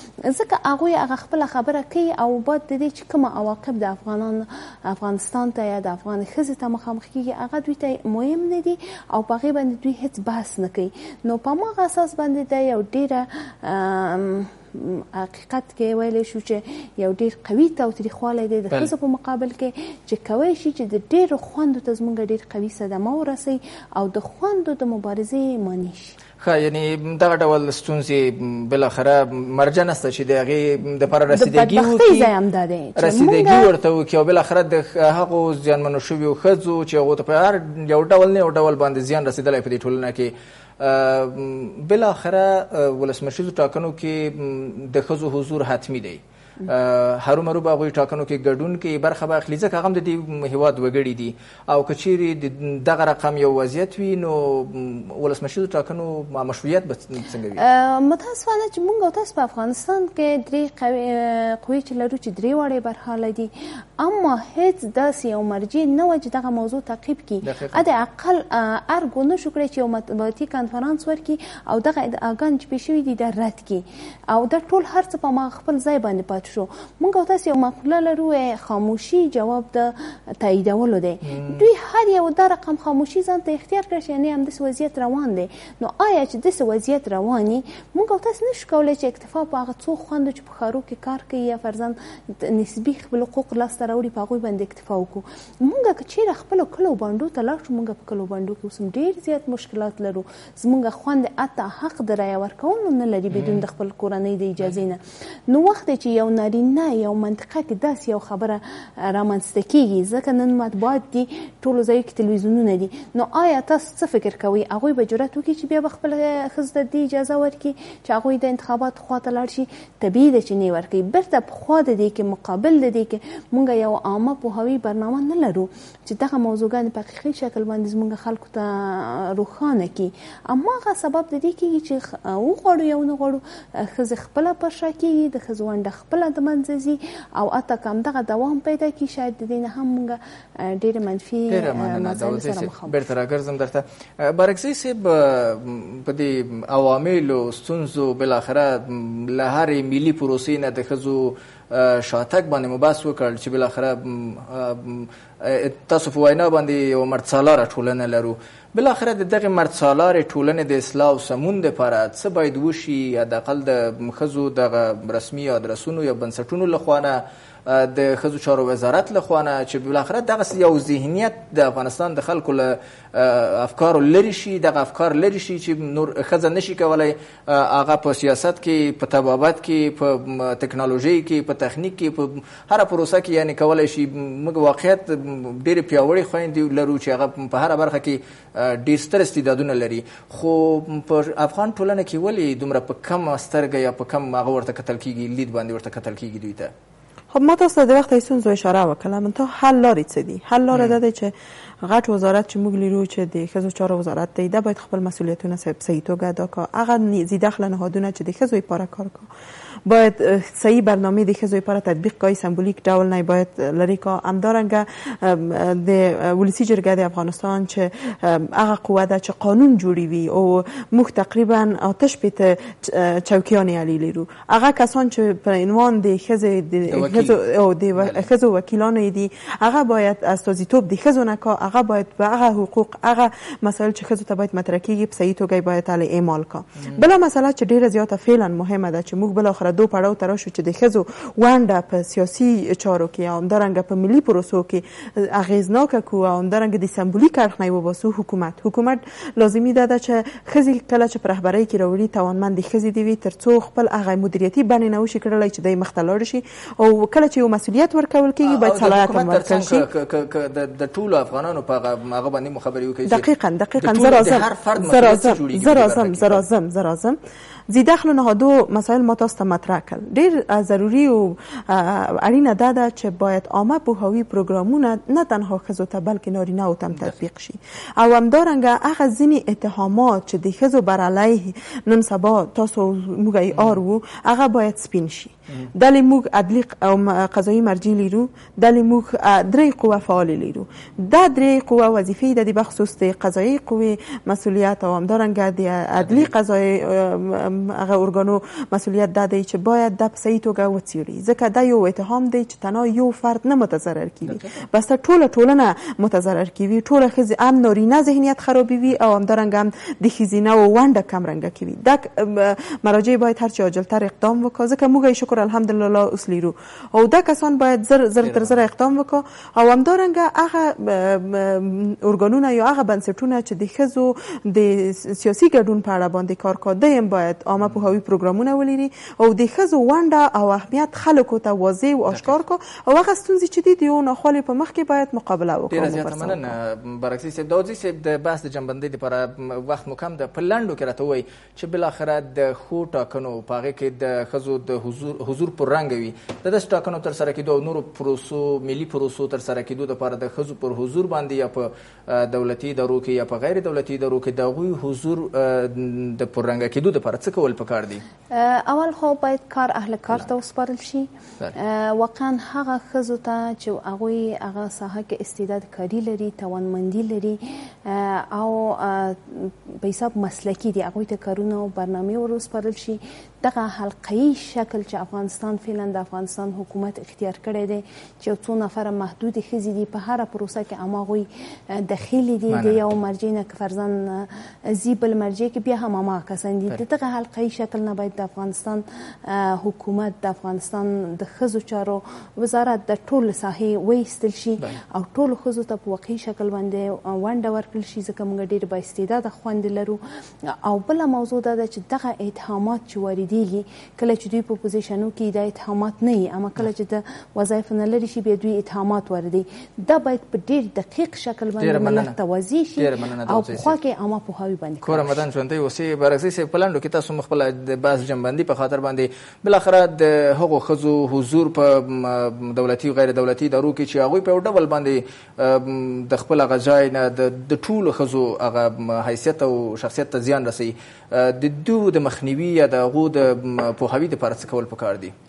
ځکه هغوی هغه خپله خبره کوي او بعد د دې چې کومه عواقب د افغانان افغانستان ته یا د افغانې ښځې ته مخامخ کیږي هغه دوی ته مهم نه دي او په هغې باندې دوی هیڅ بحث نه کوي نو په هماغه اساس باندې دا یو ډیره حقیقت کې ویلی شو چې یو ډیر قوي تاوتریخوالی دی د ښځو په مقابل کې چې کوی شي چې د ډیرو خوندو ته زمونږ ډیر قوي صدمه ورسي او د خوندو د مبارزې معنی شي ښه یعنی دغه ډول ستونزې بالاخره مرجع نشته چې د هغې دپاره رسیدګي وکړي رسیدګي ورته وکړي او بالاخره د هغو زیانمنو شویو ښځو چې هغو ته په هر یو ډول نه یو ډول باندې زیان رسېدلی په دې ټولنه کې بالاخره ولسمشریزو ټاکنو کې د ښځو حضور حتمي دی هرومرو به غوي ټاکنو کې ګډون کوي برخه به اخلي ځکه هم د دې هیواد وګړي دي او کچيري دغه رقم یو وضعیت وي نو ولسمشر ټاکنو مشروعیت به څنګه وي متاسفانه چې موږ تاسو په افغانستان کې درې قوي قوي چې لرو چې درې وړې برخه دي اما هیڅ داسې یو مرجع نه و چې دغه موضوع تعقیب کی ا د عقل ارګ نه شو کړی چې یو مطبوعاتي کانفرنس ورکي او دغه ادعاګان چې پیښوي دي د رد کی او دا ټول هر څه په ما خپل ځای باندې پات شو موږ او تاسو یو مقوله لرو خاموشي جواب د تاییدولو دی دوی هر یو دا رقم خاموشي ځان ته اختیار کړ چې یعنی همداسې وضعیت روان دی نو آیا چې داسې وضعیت رواني موږ او تاسو نشو کولی چې اکتفا په هغه څو خوندو چې په ښارو کې کار کوي یا فرضاً نسبي خپل حقوق لاسته راوړي په هغوی باندې اکتفا وکړو موږ که چیرې خپلو کلو بانډو ته لاړ شو موږ په کلو بانډو کې اوس هم ډېر زیات مشکلات لرو زمونږ خوند حتی حق د رایه ورکولو نه لري بدون د خپل کورنۍ د اجازې نه نو وخت دی چې یو نارینه یو منطقه کې داسې یو خبره رامنځته کیږي ځکه نن مطبوعات دي ټولو ځایو کې تلویزیونونه دي نو آیا تاسو څه فکر کوئ هغوی به جرأت وکړي چې بیا به خپل ښځو ته دې اجازه ورکړي چې هغوی د انتخاباتو خوا ته لاړ شي طبیعي ده چې نه ورکوي بیرته پخوا د دې کې مقابل د دې کې مونږ یو عامه پوهاوی برنامه نه لرو چې دغه موضوعګانې په حقیقي شکل باندې زموږ خلکو ته روښانه کی اما هغه سبب د دې کېږي چې او غواړو یو نه غواړو ښځې خپل پر شا کېږي د ښځو ونډه خپل د منځه ځي او اته کم دغه دوام پیدا کی شاید د دې نه هم موږ ډېر منفي ډېر مننه دا وځي بیرته راګرځم درته برکزی صاحب په دې عواملو ستونزو بل اخره له هرې ملي پروسې نه د ښځو شاتګ باندې مو بحث وکړ چې بل اخره تاسو په وینا باندې یو مرڅالار ټولنه لرو بل اخره د دغه مرڅالار ټولنې د اصلاح او سمون لپاره څه باید وشي یا د اقل د خزو د رسمي ادرسونو یا بنسټونو لخوانه د خزو چارو وزارت لخوانه چې بل اخره دغه یو ذهنیت د افغانستان د خلکو له افکار لری شي دغه افکار لری شي چې نور خزه نشي کولای هغه په سیاست کې، په طبابت کې، په تکنالوژۍ کې، په تخنیک کې، په هره پروسه کې یعنې کولای شي موږ واقعیت ډېرې پیاوړې خویندې لرو چې هغه په هره برخه کې ډېر ستر استعدادونه لري خو په افغان ټولنه کې ولې دومره په کمه سترګه یا په کم هغه ورته کتل کېږي لید باندې ورته کتل کېږي دوی ته؟ خب ما تاسو ته د وخت ایسونزو اشاره وکړه منتها حل لارې څه دي حل لاره دا دی چې غټ وزارت چې موږ لیرو چې د خزو چارو وزارت دی دا باید خپل مسولیتونه صحیح صحیح توګه ادا کا هغه زی دخل نهادونه چې د خزو لپاره کار کا باید صحیح برنامه د خزو لپاره تطبیق کای سمبولیک ډول نه باید لری کا همدارنګه د ولسی جرګه د افغانستان چې هغه قوه ده چې قانون جوړی وی او موږ تقریبا آتش پیته چوکیان علی لیرو هغه کسان چې په عنوان د ښځې د ښځو او د ښځو وکیلانو یې دي هغه باید استازیتوب د ښځو نه کا هغه باید په هغه حقوق هغه مسایل چې ښځو ته باید مطرح کیږي په صحیح توګه باید علی اعمال کا بل مسله چې ډیره زیاته فعلا مهمه ده چې موږ بل اخر دو پړاو تر شو چې د ښځو ونډه په سیاسي چارو کې او همدارنګه په ملي پروسو کې اغیزناک کو او همدارنګه د سمبولیک اړخ نه وباسو حکومت حکومت لازمي دا ده چې ښځي کله چې په رهبرۍ کې راوړي توانمندې ښځې دې وي ترڅو خپل هغه مدیریتي بڼې نه وشي کړلی چې دی مخته لاړ شي او کله چې یو مسولیت ورکول کېږي باید صلاحیت هم ورکړل شي د ټولو افغانانو په هغه باندې مو خبرې وکړي دقیقا دقیقا زه راځم زه راځم زه راځم زه راځم ذی دخل نه دو مسائل ما تاسو ته مطرح کړ ډیر ضروری او اړینه ده ده چې باید عامه پوهاوی پروګرامونه نه تنها خزو ته بلکې نارینه او تم تطبیق شي او همدارنګه هغه ځینی اتهامات چې د خزو بر علیه نن سبا تاسو موږ ای آر وو هغه باید سپین شي دلې موږ عدلي او قضايي مرجع لرو، دلې موږ درې قوه فعالې لرو. دا درې قوه وظیفې ددې بخصوص د قضايي قوې مسولیت او همدارنګه د عدلي قضايي هغه ارګانو مسولیت دا دی چې باید دا په صحیح توګه وڅیړي ځکه دا یو اتهام دی چې تنها یو فرد نه متضرر کیږي. بس ته ټوله ټولنه متضرر کیوی ټوله خزی ام نورینه ذهنیت خرابی وی او همدارنګ هم د خزینه و ونډه کم رنګه کیوی دک مراجع باید هر چی عاجل تر اقدام وکا ځکه موږ شکر الحمدلله اوس لیرو او دا کسان باید زر زر تر زر اقدام وکا او همدارنګ هغه ارګانونه یا هغه بنسټونه چې د خزو د سیاسی ګډون په اړه باندې کار کا د هم باید عامه پوهاوی پروګرامونه ولیری او د خزو ونډه او اهمیت خلکو ته واضح او آشکار کا او هغه ستونزې چې دي د یو ناخوالې په مخ کې باید مقابله وکړو. ډېره زیاته مننه برکزی صاحب. داودزی صاحب د بحث د جنبندۍ لپاره وخت مو کم ده، په لنډو کې راته ووایي چې بالاخره د ښو ټاکنو په هغه کې د ښځو د حضور حضور پررنګ وي، د داسې ټاکنو تر سره کېدو او نورو پروسو ملي پروسو تر سره کېدو لپاره د ښځو پر حضور باندې یا په دولتي ادارو کې یا په غیر دولتي ادارو کې د هغوی حضور د پررنګه کېدو لپاره څه کول پکار دي؟ اول خو باید کار اهل کار ته وسپارل شي واقعا هغه ښځو ته چې هغوی هغه ساحه کې استعداد کاری لري توانمندي لري او په حساب مسلکي دي هغوی ته کارونه او برنامې ور وسپارل شي دغه حلقه یي شکل چې افغانستان فعلا د افغانستان حکومت اختیار کړی دی چې یو څو نفره محدودې ښځې دي په هره پروسه کې هماغوی دخیلې دي د یو مرجع نه که فرضاً ځي بل مرجع کې بیا هم هماغه کسان دي د دغه حلقه یي شکل نه باید د افغانستان حکومت د افغانستان د ښځو چارو وزارت د ټول له ساحې وایستل شي او ټولو ښځو ته په واقعي شکل باندې ونډه ورکړل شي ځکه موږ ډېرې با استعداده خویندې لرو او بله موضوع دا ده چې دغه اتهامات چې واردېږي کله چې دوی په پوزیشنو کې دا اتهامات نه وي اما کله چې د وظایف نه لرې شي بیا دوی اتهامات واردوي دا باید په ډېر دقیق شکل باندې ملت ته واضح شي او په خوا کې عامه پوهاوی باندې کور مدن ژوندی اوسې برعکسي صاحب په لنډو کې تاسو هم خپله د بحث جنبندي په خاطر باندې بالاخره د هغو ښځو حضور په دولتي او غیر دولتي ادارو کې چې هغوی په یو ډول باندې د خپل هغه ځای نه د د ټولو ښځو هغه حیثیت او شخصیت ته زیان رسوي د دو د مخنیوي یا د هغو د پوهاوي لپاره څه کول پکار دي